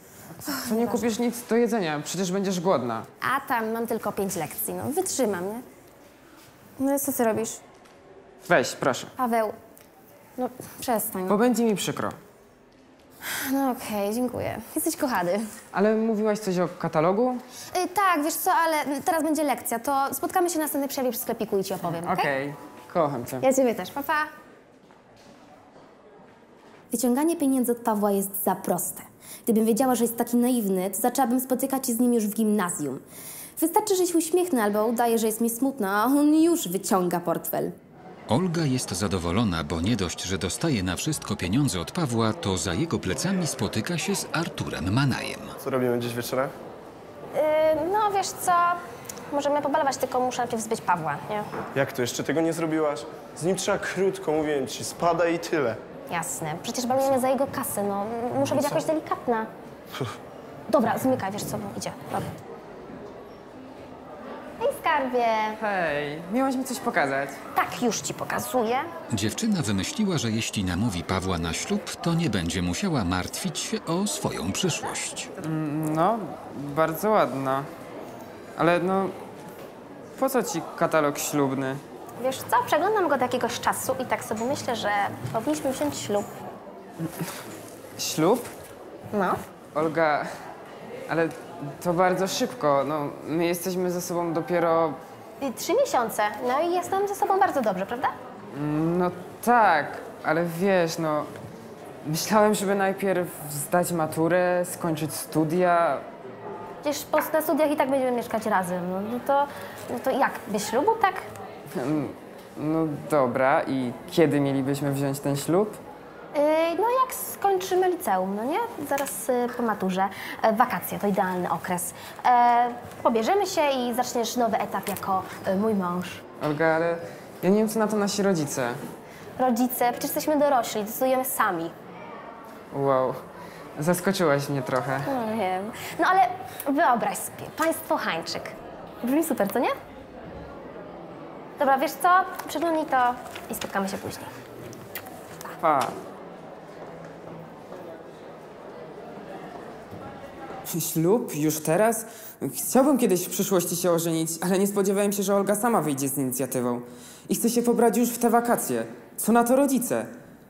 To nie kupisz nic do jedzenia, przecież będziesz głodna. A tam mam tylko pięć lekcji, no wytrzymam, nie? No i co ty robisz? Weź, proszę. Paweł, no przestań. Bo będzie mi przykro. No okej, dziękuję. Jesteś kochany. Ale mówiłaś coś o katalogu? Yy, tak, wiesz co, ale teraz będzie lekcja, to spotkamy się na następnej przerwie przy sklepiku i ci opowiem, okej? Okej, kocham cię. Ja ciebie też, papa. Wyciąganie pieniędzy od Pawła jest za proste. Gdybym wiedziała, że jest taki naiwny, to zaczęłabym spotykać się z nim już w gimnazjum. Wystarczy, że się uśmiechnę albo udaje, że jest mi smutna, a on już wyciąga portfel. Olga jest zadowolona, bo nie dość, że dostaje na wszystko pieniądze od Pawła, to za jego plecami spotyka się z Arturem Manajem. Co robimy dziś wieczorem? Yy, no wiesz co, możemy pobalować, tylko muszę najpierw zbyć Pawła, nie? Jak to, jeszcze tego nie zrobiłaś? Z nim trzeba krótko, mówię ci, spada i tyle. Jasne, przecież balujemy za jego kasę, no. Muszę być jakoś delikatna. Dobra, zmykaj, wiesz co, idzie. Dobra. Hej, skarbie. Hej, miałaś mi coś pokazać. Tak, już ci pokazuję. Dziewczyna wymyśliła, że jeśli namówi Pawła na ślub, to nie będzie musiała martwić się o swoją przyszłość. No, bardzo ładna. Ale no, po co ci katalog ślubny? Wiesz co, przeglądam go od jakiegoś czasu i tak sobie myślę, że powinniśmy wziąć ślub. Ślub? No. Olga, ale to bardzo szybko. No, my jesteśmy ze sobą dopiero... I trzy miesiące. No i jestem ze sobą bardzo dobrze, prawda? No tak, ale wiesz, no... Myślałem, żeby najpierw zdać maturę, skończyć studia. Przecież po na studiach i tak będziemy mieszkać razem. No, no, to, no to jak? Bez ślubu, tak? No dobra, i kiedy mielibyśmy wziąć ten ślub? No jak skończymy liceum, no nie? Zaraz yy, po maturze. E, wakacje to idealny okres. E, pobierzemy się i zaczniesz nowy etap jako e, mój mąż. Olga, ale ja nie wiem, co na to nasi rodzice. Rodzice, przecież jesteśmy dorośli, decydujemy sami. Wow, zaskoczyłaś mnie trochę. No wiem. No ale wyobraź sobie, państwo Hańczyk. Brzmi super, co nie? Dobra, wiesz co? Przeglądnij to i spotkamy się później. Pa. Ślub? Już teraz? Chciałbym kiedyś w przyszłości się ożenić, ale nie spodziewałem się, że Olga sama wyjdzie z inicjatywą. I chce się pobrać już w te wakacje. Co na to rodzice?